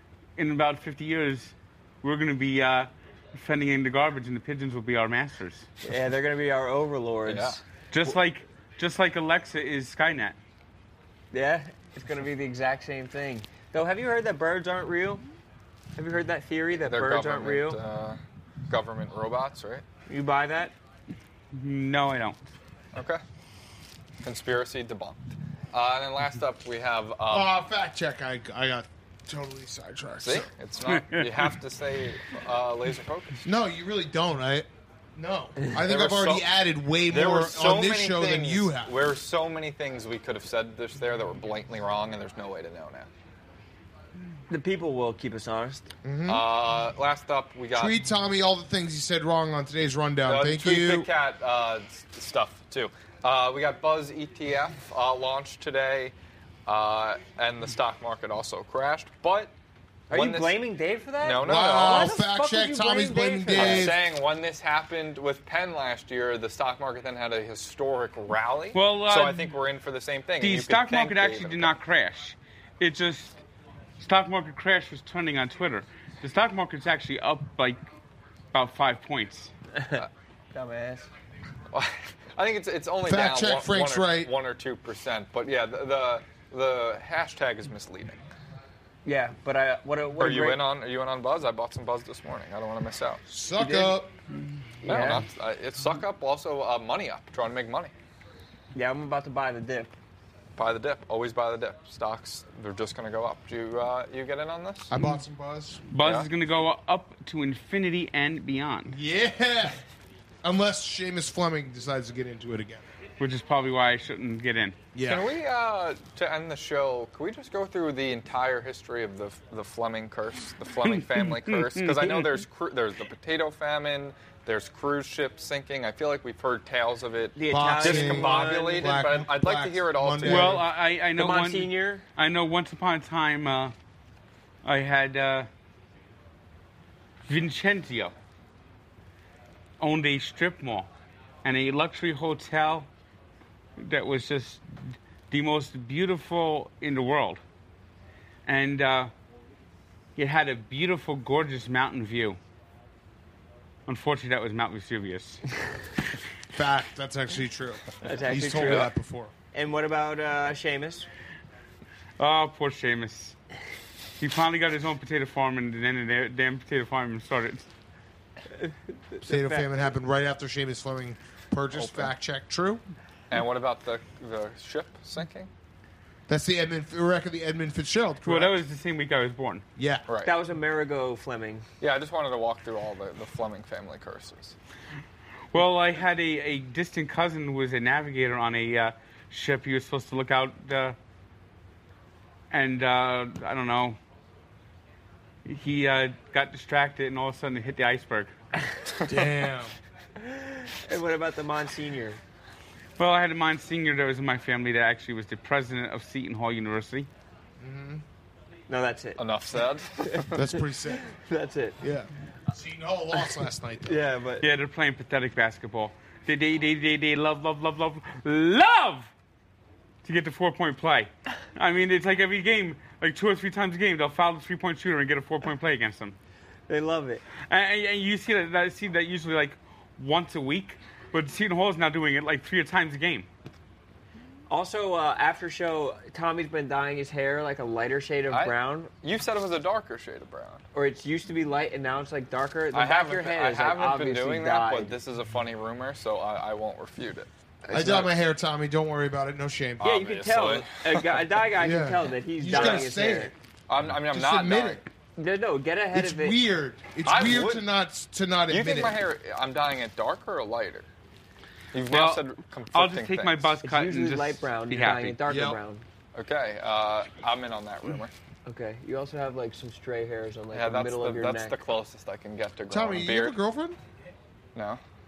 in about 50 years, we're going to be uh, fending in the garbage, and the pigeons will be our masters. Yeah, they're gonna be our overlords. Yeah. Just like just like Alexa is Skynet. Yeah, it's gonna be the exact same thing. Though, have you heard that birds aren't real? Have you heard that theory that they're birds aren't government, real? Uh, government robots, right? you buy that? No, I don't. Okay. Conspiracy debunked. Uh, and then last up, we have. Um, Uh, fact check. I, I got totally sidetracked. see, so- it's not. You have to say uh, laser focus. No, you really don't. I no. I There think I've were already so- added way There more were so on this many show than things- you have. There were so many things we could have said this there that were blatantly wrong, and there's no way to know now. The people will keep us honest. Uh, last up, we got Tweet Tommy all the things you said wrong on today's rundown. Uh, Thank tweet you. Big Cat uh, s- stuff too. Uh, we got Buzz ETF uh, launched today, uh, and the stock market also crashed. But Are when you this- blaming Dave for that? No, no, Wow, Why the fuck fact would check. you Tommy's blaming blame Dave for I'm that? Dave. saying when this happened with Penn last year, the stock market then had a historic rally. Well, uh, so I think we're in for the same thing. and The you could stock thank market Dave actually and Penn. did not crash. It just stock market crash was trending on Twitter. The stock market's actually up like about five points. Dumbass. I think it's it's only Fact down check, one, Frank's one or, right. one or two percent. But yeah, the, the the hashtag is misleading. Yeah, but I what a what Are a you great, in on Are you in on Buzz? I bought some Buzz this morning. I don't want to miss out. Suck You did. up. No, Yeah. not, uh, it's suck up. Also, uh, money up. Trying to make money. Yeah, I'm about to buy the dip. Buy the dip. Always buy the dip. Stocks they're just going to go up. Do you uh, you get in on this? I bought some buzz. Buzz Yeah. is going to go up to infinity and beyond, Yeah. Unless Seamus Fleming decides to get into it again. which is probably why I shouldn't get in. Yeah. Can we uh, to end the show? Can we just go through the entire history of the the Fleming curse, the Fleming family curse? Because I know there's cru- there's the potato famine, there's cruise ships sinking. I feel like we've heard tales of it. The Boxing. Italian one, Discombobulated, Black- but I'd, I'd like to hear it all. Monday. together. Well, I, I- I know the one. Monsignor. I know once upon a time uh, I had uh, Vincenzo owned a strip mall and a luxury hotel that was just the most beautiful in the world. And uh, it had a beautiful, gorgeous mountain view. Unfortunately, that was Mount Vesuvius. Fact. That's actually true. That's actually He's told true. me that before. And what about uh, Seamus? Oh, poor Seamus. He finally got his own potato farm, and then the damn potato farm started. Potato famine happened right after Seamus Fleming purchased. Fact check. True. and what about the the ship sinking? That's the Edmund wreck of the Edmund Fitzgerald. Correct? Well, that was the same week I was born. yeah. Right. That was Amerigo Fleming. yeah, I just wanted to walk through all the, the Fleming family curses. Well, I had a, a distant cousin who was a navigator on a uh, ship. He was supposed to look out, uh, and uh, I don't know. He uh, got distracted, and all of a sudden, it hit the iceberg. Damn. And what about the Monsignor? Well, I had a mind senior that was in my family that actually was the president of Seton Hall University. No, that's it. Enough said. That's pretty sick. That's it. Yeah. See, no loss last night. Though. Yeah, but Yeah, they're playing pathetic basketball. They they they they, they love love love love love to get the four point play. I mean, it's like every game, like two or three times a game, they'll foul the three point shooter and get a four point play against them. they love it. And, and- and you see that, that see that usually like once a week, but Seton Hall is now doing it like three times a game. Also, uh, after show, Tommy's been dyeing his hair like a lighter shade of I- brown, You said it was a darker shade of brown. or it used to be light and now it's like darker. The I back haven't, of your been, head I is like, haven't been obviously doing that, dyed. but this is a funny rumor, so I, I won't refute it. I dyed my hair, Tommy. Don't worry about it. No shame. yeah, you can tell. A, guy, a dye guy Yeah. can tell that he's You just dyeing gotta his say hair. it. I'm, I mean, I'm Just not. admit dying. it. No, no, get ahead It's of it. weird. It's I weird would- to not to not You admit think it. my hair? I'm dying it darker or lighter? You've now Well, said conflicting I'll just take my things. buzz It's cut usually and just light brown. be You're dyeing happy. it darker Yep. brown. Okay, uh, I'm in on that rumor. Okay. You also have like some stray hairs on like Yeah, the that's middle the, of your that's neck. the closest I can get to growing Um, Tommy, a you have beard. a girlfriend? No,